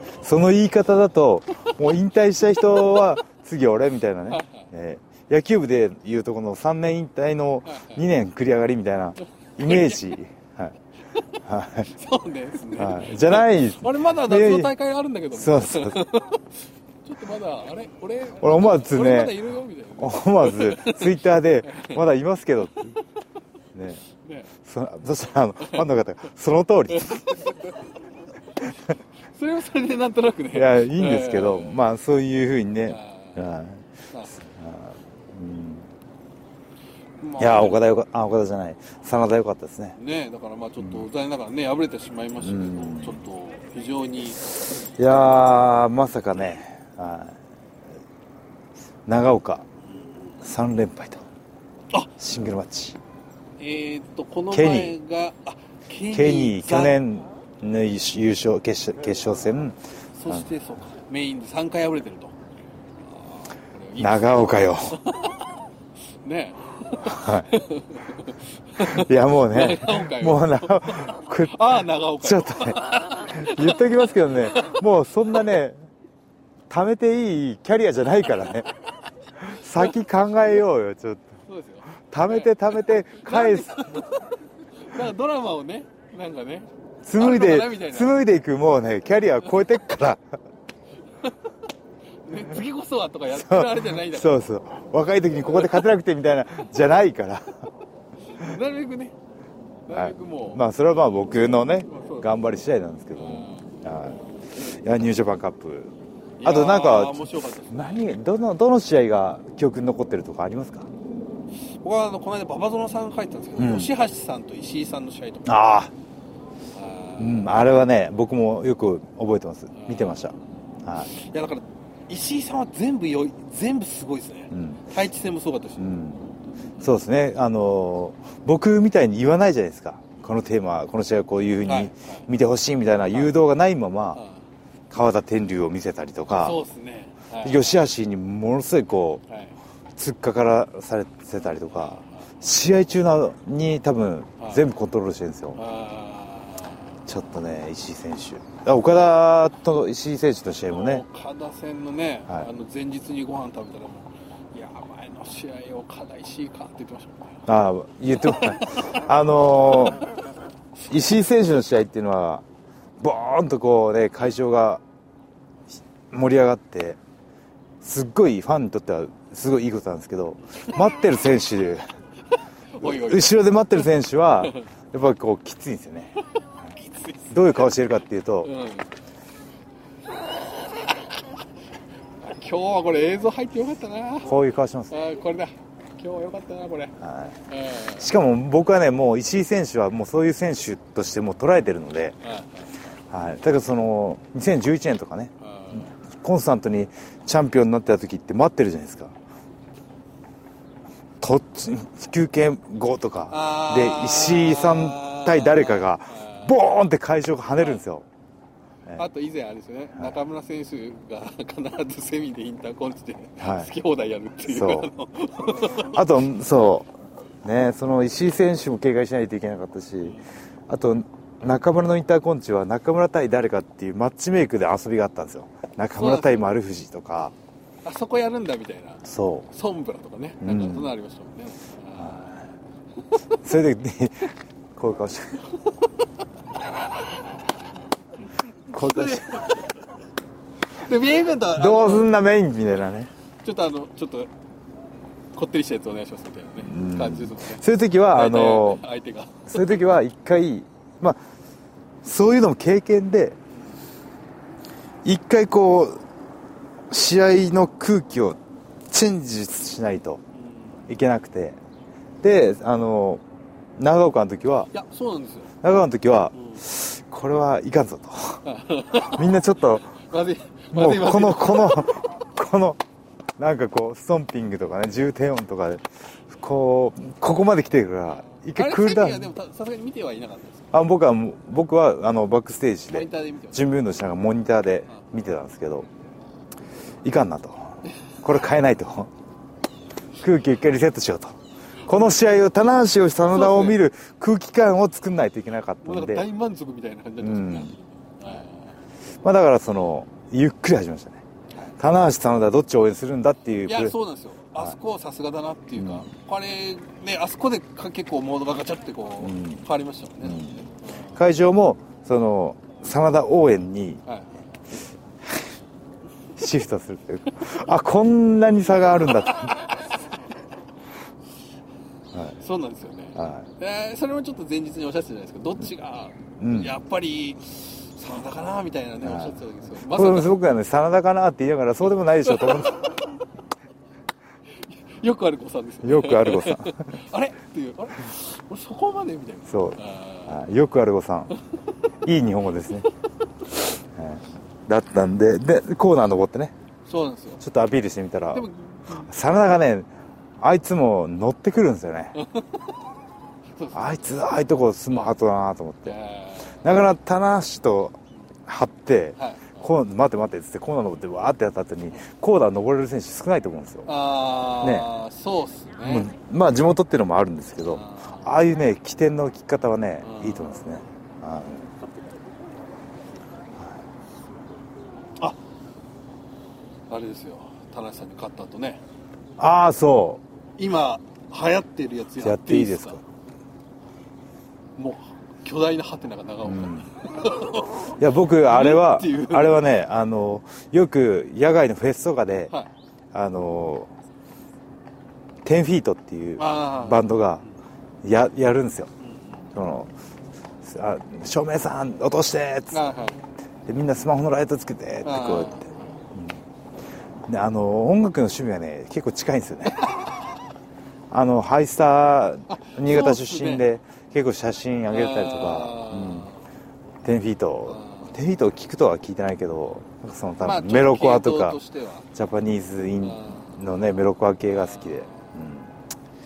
その言い方だともう引退した人は次俺みたいなね、えー野球部でいうとこの3年引退の2年繰り上がりみたいなイメージ、はいそうですね。はい、じゃないあれ、まだ夏の大会あるんだけども、そうそうちょっとまだ、あれ、俺、俺思わずね俺まだいるよみたい思わずツイッターで「まだいますけど」ってねな、ね、そそしたらあのファンの方が「その通り」それはそれでなんとなくね、いやいいんですけど、えまあそういうふうにね、えはーあいまあいや岡田よかあ岡田じゃない真田よかったですねね、だからまあちょっと、残念ながらね、敗れてしまいましたけど、ちょっと非常に、いやーまさかね、はい、長岡3連敗とあシングルマッチえー、っと、このケ前ニが、あケケニーザ去年の優勝決勝決勝戦そしてそうか、メインで3回敗れてると。あーこれはいい長岡よ、ですね。はい、いやもうね長岡よもうなくああ、長岡ちょよっ。とね、言っときますけどね、もうそんなね、貯めていいキャリアじゃないからね、先考えようよ、ちょっと。そうですよ。貯めて貯 めて返す、だからドラマをね、なんかね、紡いあるでのかなみたい、な紡いでいく、もうね、キャリアを超えてっから、ね次こそはとかやってるあれじゃないんだかそうそう、若い時にここで勝てなくてみたい な、じゃないから。ら、なるべくね、なるべくもう、まあ、それはまあ僕のねまあそう、頑張り次第なんですけども。はいいや、ニュージャパンカップ。あとなんいやーか、面白かったです。何、どの、どの試合が記憶に残ってるとかありますか僕はあのこの間、馬場園さんが書いてたんですけど、うん吉橋さんと石井さんの試合とか、ああ、あうーん、あれはね、僕もよく覚えてます。見てました。はい。いやだから、石井さんは全部よい、全部すごいですねう、ん。配置戦もすごかったし、うん。そうですね。あのー僕みたいに言わないじゃないですか。このテーマ、この試合はこういうふうはいに見てほしいみたいな誘導がないまま、あ川田天竜を見せたりとーか、そうですね、はい吉橋にものすごいこう、はい、突っかからされてたりとか、試合中なに多分はい全部コントロールしてるんですよ。あーちょっとね、石井選手。あ岡田と石井選手の試合もね、岡田戦のね、はいあの前日にご飯食べたらもう、いや、前の試合、岡田石井かって言ってましたもあんね。あ言ってもないあのー石井選手の試合っていうのはボーンとこうね会場が盛り上がってすっごいファンにとってはすごいいいことなんですけど待ってる選手おいおい、きつ後ろで待ってる選手はやっぱりこうきついんですよねいっすどういう顔してるかっていうとうん。 今日はこれ映像入ってよかったな。あこういう顔します、ーこれだ。今日はよかったな、これ。はうんい、しかも僕はねもう石井選手はもうそういう選手としてもう捉えてるので、はい、だからその2011年とかねうんうんコンスタントにチャンピオンになってた時って待ってるじゃないですか。と休憩後とかあでー石井さん対誰かがあーボーンって会場が跳ねるんですよ。あと以前あれですよね、中村選手が必ずセミでインターコンチではい好き放題やるっていう、そうあのあとそうねその石井選手も警戒しないといけなかったし、あと中村のインターコンチは中村対誰かっていうマッチメイクで遊びがあったんですよ。中村対丸藤とか、あそこやるんだみたいな、そう。ソンブラとかね、なんかそんなのありましたもんね。それで、ね、こういう顔してこういう顔してで、メインイベントは、あのどうすんなメインみたいなねちょっとあの、ちょっと、こってりしたやつお願いしますみたいなね、感じですもんね。そういう時はあの相手が。そういう時は一回まあそういうのも経験で一回こう試合の空気をチェンジしないといけなくてであの長岡の時はいや、そうなんですよ。長岡の時はうんこれはいかん ぞとみんなちょっとまずい、まもずうい、まずい。このこのこのなんかこうストンピングとかね重低音とかでこうここまで来てるから一回あれ、クールダウさっきはでもンたさすがに見てはいなかったです。あ僕はもう僕はあのバックステージモニでターで見てました。準備運動しながらモニターで見てたんですけどいかんなとこれ変えないと空気を一回リセットしようとこの試合を棚橋を真田を見る空気感を作んないといけなかったもうなんんでか大満足みたいな感じになってますね。はいまあだからそのゆっくり始めましたね棚橋真田どっちを応援するんだっていういプレやーそうなんですよあそこはさすがだなっていうか、これねあそこでか結構モードがガチャってこう、うん変わりましたもんね、会場もその真田応援にはいシフトするというかあこんなに差があるんだと、そうなんですよね、はえーそれもちょっと前日におっしゃってたじゃないですかどっちが、うんやっぱり真田かなみたいなね、はいおっしゃってたんですよい、まこれもすさかごくね真田かなって言いながらそうでもないでしょと思ってよくある子さんですよねよくあるごさん あれっていうあれ俺そこまでみたいなそうあはいよくあるごさんいい日本語ですね、はいだったんででコーナー登ってねーそうなんですよちょっとアピールしてみたらでも真田がねあいつも乗ってくるんですよ ねそうそうあいつああいうとこスマートだなと思ってえだから棚橋と張って、ーはいこう待て待てっつってコーナー登ってわーってやった後にコーナー登れる選手少ないと思うんですよ、ああ、そうっすもうねまあ地元っていうのもあるんですけどあああいうね起点の聞き方はねうんいいと思うんですねああれですよ田中さんに勝った後ねあーそ今流行ってるやつうややっってていいいいでですすかかもう巨大なハテナが長岡に、いや僕あれはっていうあれはねあのよく野外のフェスとかではいあの10フィートっていうあーバンドがややるんですよそのあ照明さん落としてっつってはいはいでみんなスマホのライトつけてってこうあやーって、うんであの音楽の趣味がね結構近いんですよね あのハイスター新潟出身で、結構写真あげたりとかあ、うーん、10フィートあー10フィートを聞くとは聞いてないけどなんかその多分、まあメロコアと系統かとしてはジャパニーズインあのねメロコア系が好きで、